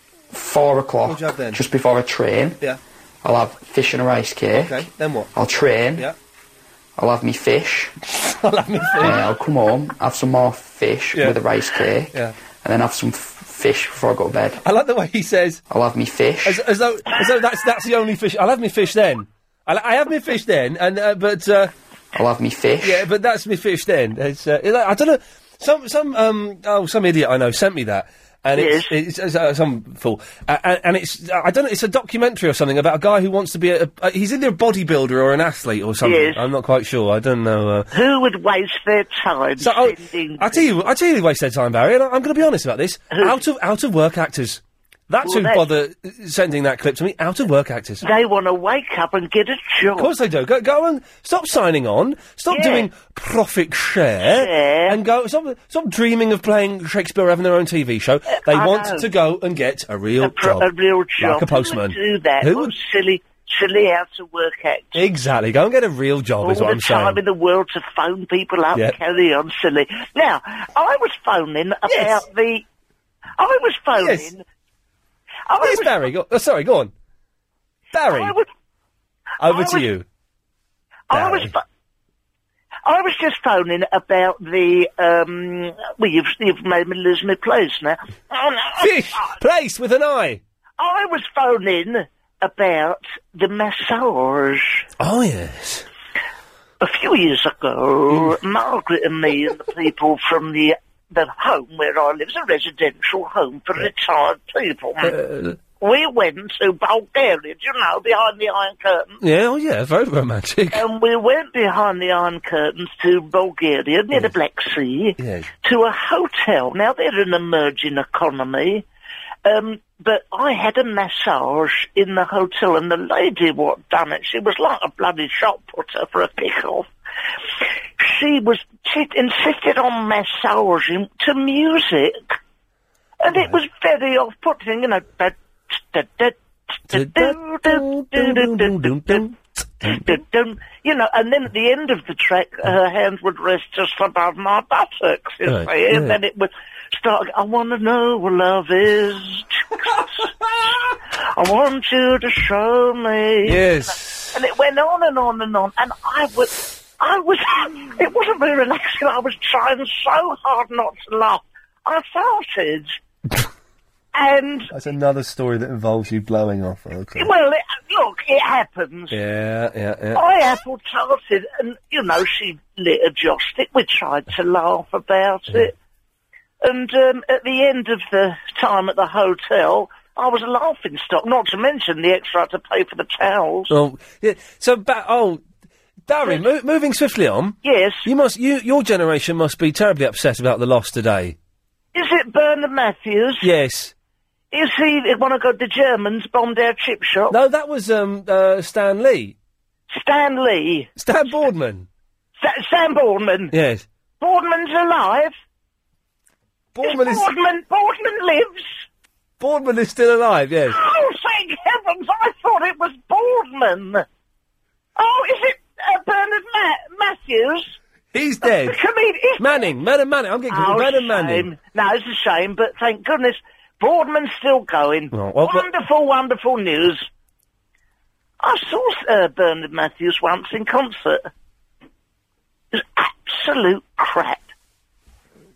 four o'clock, What'd you have then? just before I train, Yeah. I'll have fish and a rice cake. Okay. Then what? I'll train. Yeah. I'll have me fish. I'll have me fish. Uh, I'll come home, have some more fish Yeah. with a rice cake, Yeah. and then have some f- fish before I go to bed. I like the way he says. I'll have me fish. As, as though as though that's that's the only fish. I'll have me fish then. I'll, I have me fish then, and uh, but uh, I'll have me fish. Yeah, but that's me fish then. It's, uh, it- I don't know. Some some um oh some idiot I know sent me that. And it's, it's, it's, uh, some fool, uh, and, and it's I don't know. It's a documentary or something about a guy who wants to be a. a he's either a bodybuilder or an athlete or something. Yes. I'm not quite sure. I don't know. Uh, Who would waste their time So, oh, sending? I tell you, I tell you, they waste their time, Barry. And I, I'm going to be honest about this. Out of out of work actors. That's who Well, that's- bother uh, sending that clip to me. Out of work actors. They want to wake up and get a job. Of course they do. Go, go and stop signing on. Stop Yeah. doing profit share. And go. Stop, stop dreaming of playing Shakespeare or having their own TV show. They I want know. to go and get a real Pro- job. a real job. Like a postman. Who would do that? Who What would- silly, silly out of work act. Exactly. Go and get a real job, All is Oh, what the I'm saying. time in the world to phone people up, Yep. carry on silly. Now, I was phoning about the. I was phoning. I Yes, Barry. Go, oh, sorry, go on. Barry. I was, Over I to was- you. I was, pho- I was just phoning about the um. Well, you've you've made me lose my place now. Fish place with an eye. I was phoning about the massage. Oh yes. Mm. A few years ago, Margaret and me and the people from the the home where I live, it's a residential home for Uh, retired people. we went to Bulgaria, do you know, behind the Iron Curtain. Yeah, oh yeah, very romantic. And we went behind the Iron Curtains to Bulgaria, near the Black Sea, to a hotel. Now, they're an emerging economy, um, but I had a massage in the hotel, and the lady what done it, she was like a bloody shot putter for a pickle. She was she insisted on massaging to music, and it was very off-putting, you know. da- da- da- da- do- do- do- do- do- dun. You know, and then at the end of the track, her hands would rest just above my buttocks, you Right, see, and yeah. then it would start. I want to know what love is. I want you to show me. Yes. And it went on and on and on, and I was, I was, it wasn't very relaxing. I was trying so hard not to laugh. I farted, and That's another story that involves you blowing off. Okay. well, it, look, it happens. Yeah, yeah, yeah. I apple tarted, and you know she lit a joystick. We tried to laugh about it, and um, at the end of the time at the hotel, I was a laughing stock. Not to mention the extra I had to pay for the towels. Oh, yeah. So, ba- oh, Darren, mo- moving swiftly on. Yes. You must. You, your generation must be terribly upset about the loss today. Is it Bernard Matthews? Yes. Is he the one who got the Germans bombed our chip shop? No, that was um uh, Stan Lee. Stan Lee. Stan Boardman. Sa- Sam Boardman. Yes. Boardman's alive. Boardman is- Boardman, Boardman lives. Boardman is still alive. Yes. Oh, thank heavens! I thought it was Boardman. Oh, is it uh, Bernard Ma- Matthews? He's dead. Manning, Madam Manning. I'm getting Oh, Madam shame. Manning. No, it's a shame, but thank goodness Boardman's still going. well, but- wonderful, wonderful news. I saw uh, Bernard Matthews once in concert. It was absolute crap.